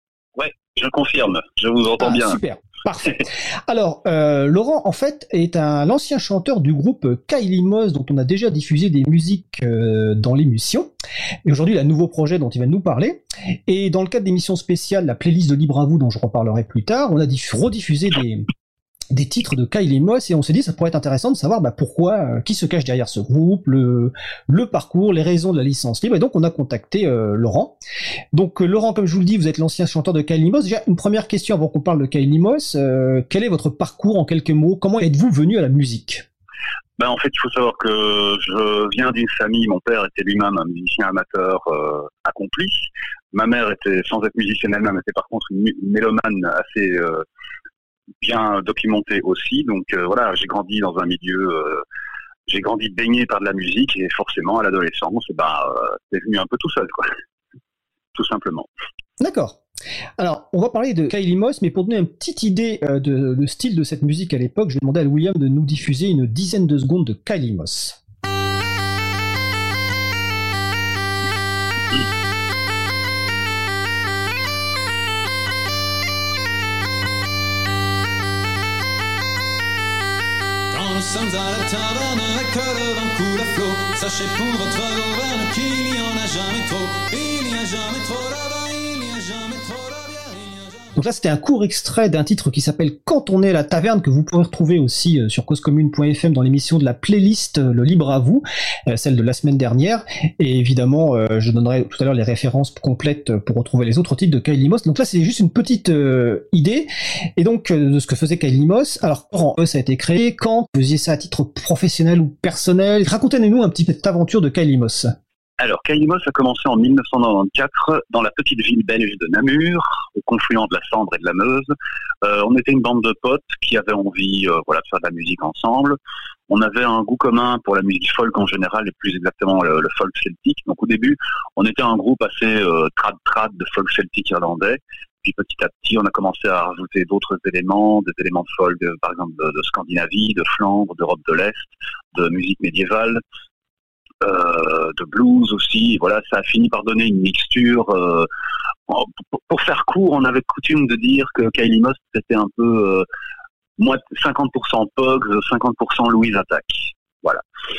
Ouais, je confirme. Je vous entends Ah, bien. Super. Parfait. Alors, euh, Laurent, en fait, est un l'ancien chanteur du groupe Kylie Moss, dont on a déjà diffusé des musiques euh, dans l'émission. Et aujourd'hui, il a un nouveau projet dont il va nous parler. Et dans le cadre d'émissions spéciales, la playlist de Libre à vous, dont je reparlerai plus tard, on a diff- rediffusé des, des titres de Kylie Moss et on s'est dit ça pourrait être intéressant de savoir bah, pourquoi, euh, qui se cache derrière ce groupe, le, parcours, les raisons de la licence libre. Et donc, on a contacté euh, Laurent. Donc, euh, Laurent, comme je vous le dis, vous êtes l'ancien chanteur de Kylie Moss. Déjà, une première question avant qu'on parle de Kylie Moss. Quel est votre parcours en quelques mots? Comment êtes-vous venu à la musique? Ben, en fait, il faut savoir que je viens d'une famille, mon père était lui-même un musicien amateur accompli. Ma mère était, sans être musicienne elle-même, était par contre une, mélomane assez bien documentée aussi. Donc euh, voilà, j'ai grandi dans un milieu, euh, j'ai grandi baigné par de la musique et forcément à l'adolescence, ben, c'est venu un peu tout seul, quoi. Tout simplement. D'accord. Alors, on va parler de Kylie Moss, mais pour donner une petite idée de, de style de cette musique à l'époque, je vais à William de nous diffuser une dizaine de secondes de Kylie Moss. Sommes à la taverne avec le vent coule à flot, sachez pour votre gouverne qu'il n'y en a jamais trop. Il n'y a jamais trop de Donc là, c'était un court extrait d'un titre qui s'appelle Quand on est à la taverne, que vous pouvez retrouver aussi euh, sur causecommune.fm dans l'émission de la playlist euh, Le Libre à vous, euh, celle de la semaine dernière. Et évidemment, je donnerai tout à l'heure les références complètes pour retrouver les autres titres de Kylie Moss. Donc là, c'est juste une petite idée. Et donc, de ce que faisait Kylie Moss. Alors, quand eux, ça a été créé, quand vous faisiez ça à titre professionnel ou personnel Racontez-nous un petit peu cette aventure de Moss. Alors, Kalimos a commencé en 1994 dans la petite ville belge de Namur, au confluent de la Sambre et de la Meuse. Euh, on était une bande de potes qui avaient envie euh, voilà, de faire de la musique ensemble. On avait un goût commun pour la musique folk en général, et plus exactement le, folk celtique. Donc au début, on était un groupe assez euh, trad-trad de folk celtique irlandais. Puis petit à petit, on a commencé à rajouter d'autres éléments, des éléments folk, euh, par exemple de, Scandinavie, de Flandre, d'Europe de l'Est, de musique médiévale euh, de blues aussi. Voilà, ça a fini par donner une mixture. euh, pour, faire court, on avait coutume de dire que Kylie Moss c'était un peu euh, moi 50% Pogs, 50% Louise Attack. Voilà.